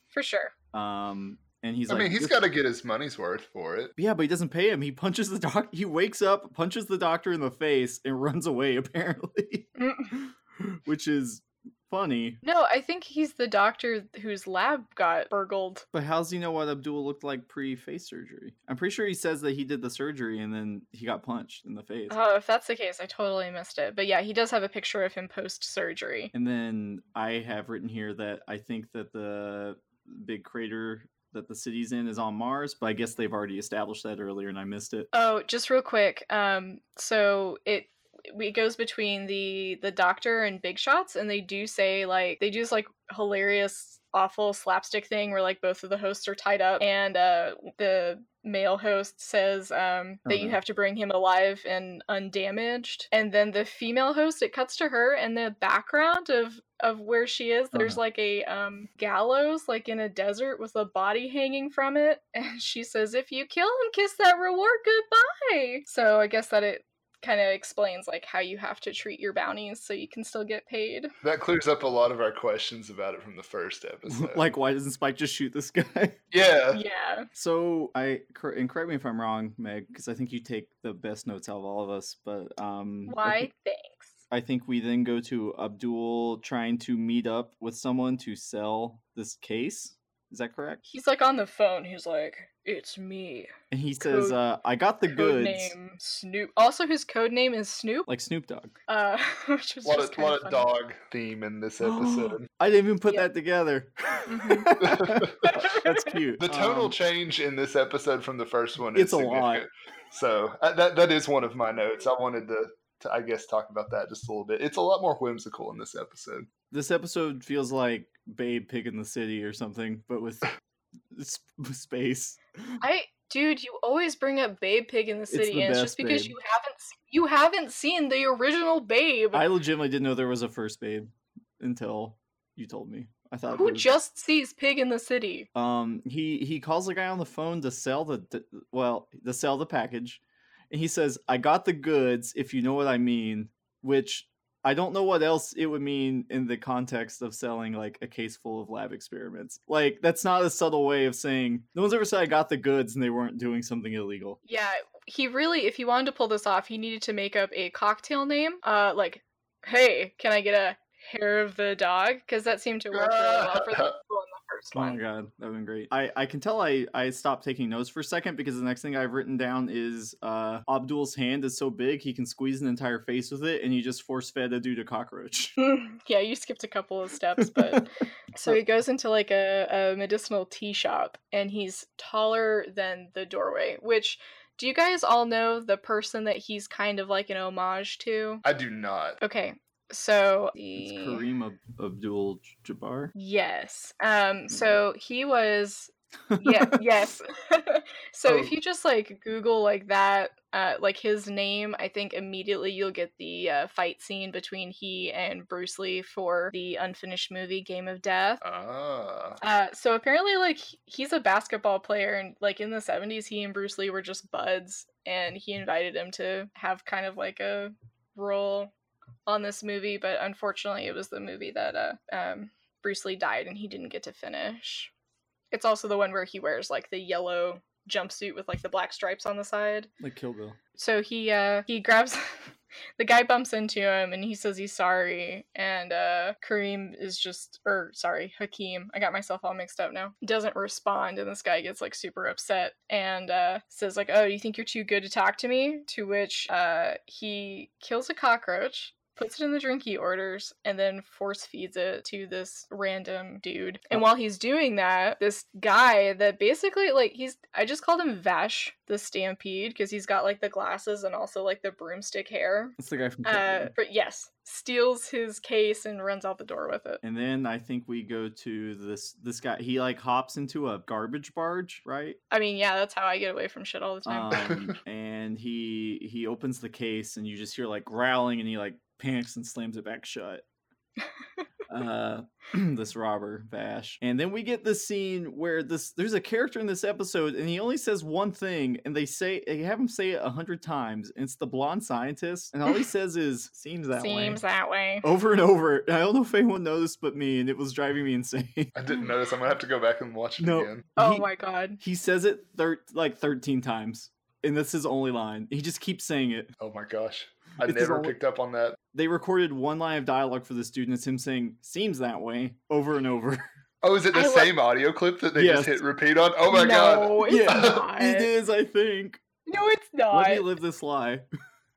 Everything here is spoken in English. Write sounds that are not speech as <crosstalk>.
For sure. Um and he's I like mean, he's "This- got to get his money's worth for it. Yeah, but he doesn't pay him. He punches the doc. He wakes up, punches the doctor in the face, and runs away. <laughs> Apparently, Mm-hmm. which is funny. No, I think he's the doctor whose lab got burgled. But how's he know what Abdul looked like pre face surgery? I'm pretty sure he says that he did the surgery and then he got punched in the face. Oh, if that's the case, I totally missed it. But yeah, he does have a picture of him post surgery. And then I have written here that I think that the big crater that the city's in is on Mars, but I guess they've already established that earlier and I missed it. <laughs> Oh, just real quick. Um, so it we- it goes between the the doctor and Big Shots, and they do say like they do this like hilarious, awful slapstick thing where like both of the hosts are tied up, and uh, the male host says um, that you Oh, no. have to bring him alive and undamaged, and then the female host it cuts to her and the background of of where she is Oh, there's no. like a um gallows like in a desert with a body hanging from it <laughs> and she says if you kill him kiss that reward goodbye so i guess that it kind of explains like how you have to treat your bounties so you can still get paid That clears up a lot of our questions about it from the <laughs> first episode. like, why doesn't Spike just shoot this guy? Uh, yeah, yeah So I cor- and correct me if I'm wrong, Meg, because I think you take the best notes out of all of us. But um, I why think- thanks I think we then go to Abdul trying to meet up with someone to sell this case. Is that correct? he's like on the phone he's like it's me And he says, Code- uh, "I got the code goods," name snoop also his code name is snoop like Snoop Dogg. uh <laughs> which was what just a kind lot of of funny. dog theme in <gasps> this episode. <laughs> I didn't even put Yeah. that together. Mhm. <laughs> That's cute. The tonal Um, change in this episode from the first one is it's a lot. significant. So uh, that that is one of my notes. I wanted to, to, I guess, talk about that just a little bit. It's a lot more whimsical in this episode. This episode feels like Babe picking the city or something, but with sp- space. I dude, you always bring up Babe Pig in the the City, and it's best, just because babe. you haven't s- you haven't seen the original Babe. I legitimately didn't know there was a first babe until you told me. I thought who there was- just sees Pig in the City? um he he calls the guy on the phone to sell the d- well to sell the package, and he says, "I got the goods, if you know what I mean," which I don't know what else it would mean in the context of selling like a case full of lab experiments. Like that's not a subtle way of saying no one's ever said I got the goods and they weren't doing something illegal. Yeah, he really if he wanted to pull this off, he needed to make up a cocktail name. Uh like, <laughs> hey, can I get a hair of the dog? Because that seemed to work really well for the people in the first Oh my one. god, that would been great. I, I can tell I, I stopped taking notes for a second because the next thing I've written down is uh, Abdul's hand is so big he can squeeze an entire face with it, and you just force fed a dude a cockroach. <laughs> yeah, you skipped a couple of steps, <laughs> but so he goes into like a, a medicinal tea shop and he's taller than the doorway, which do you guys all know the person that he's kind of like an homage to? I do not. Okay, so It's the- Kareem Ab- Abdul Jabbar. Yes. Um so he was yeah, yes. <laughs> so if Oh. you just like Google like that, uh, like his name, I think immediately you'll get the uh, fight scene between he and Bruce Lee for the unfinished movie Game of Death. Ah. Uh, so apparently, like he- he's a basketball player, and like in the '70s, he and Bruce Lee were just buds, and he invited him to have kind of like a role on this movie, but unfortunately, it was the movie that uh, um, Bruce Lee died, and he didn't get to finish. It's also the one where he wears like the yellow jumpsuit with like the black stripes on the side Like Kill Bill. so he uh he grabs <laughs> the guy bumps into him and he says he's sorry and uh kareem is just or sorry hakeem i got myself all mixed up now doesn't respond and this guy gets like super upset and uh says like oh do you think you're too good to talk to me to which uh he kills a cockroach puts it in the drink he orders and then force feeds it to this random dude Oh. and while he's doing that this guy that basically like he's i just called him vash the stampede because he's got like the glasses and also like the broomstick hair That's the guy from Kill <laughs> uh Bill. but yes steals his case and runs out the door with it And then I think we go to this this guy. He like hops into a garbage barge, right? i mean yeah that's how i get away from shit all the time <laughs> Um, and he he opens the case, and you just hear like growling, and he like panics and slams it back shut. uh, <clears throat> this robber Vash, and then we get this scene where this there's a character in this episode, and he only says one thing, and they say they have him say it a hundred times. And it's the blonde scientist, and all <laughs> he says is "seems that way." seems that way over and over. I don't know if anyone noticed but me, and it was driving me insane. <laughs> I <gasps> didn't notice. I'm gonna have to go back and watch it No. again. oh he, my god He says it thir- like 13 times, and that's his only line. He just keeps saying it. Oh my gosh, I It's his never only- picked up on that. They recorded one line of dialogue for the students, him saying, seems that way, over and over. <laughs> Oh, is it the I lo- same audio clip that they Yes. just hit repeat on? Oh my god. no, <laughs> it's Yeah, not. it is, I think. no it's not Let me live this <laughs> lie. <laughs> no,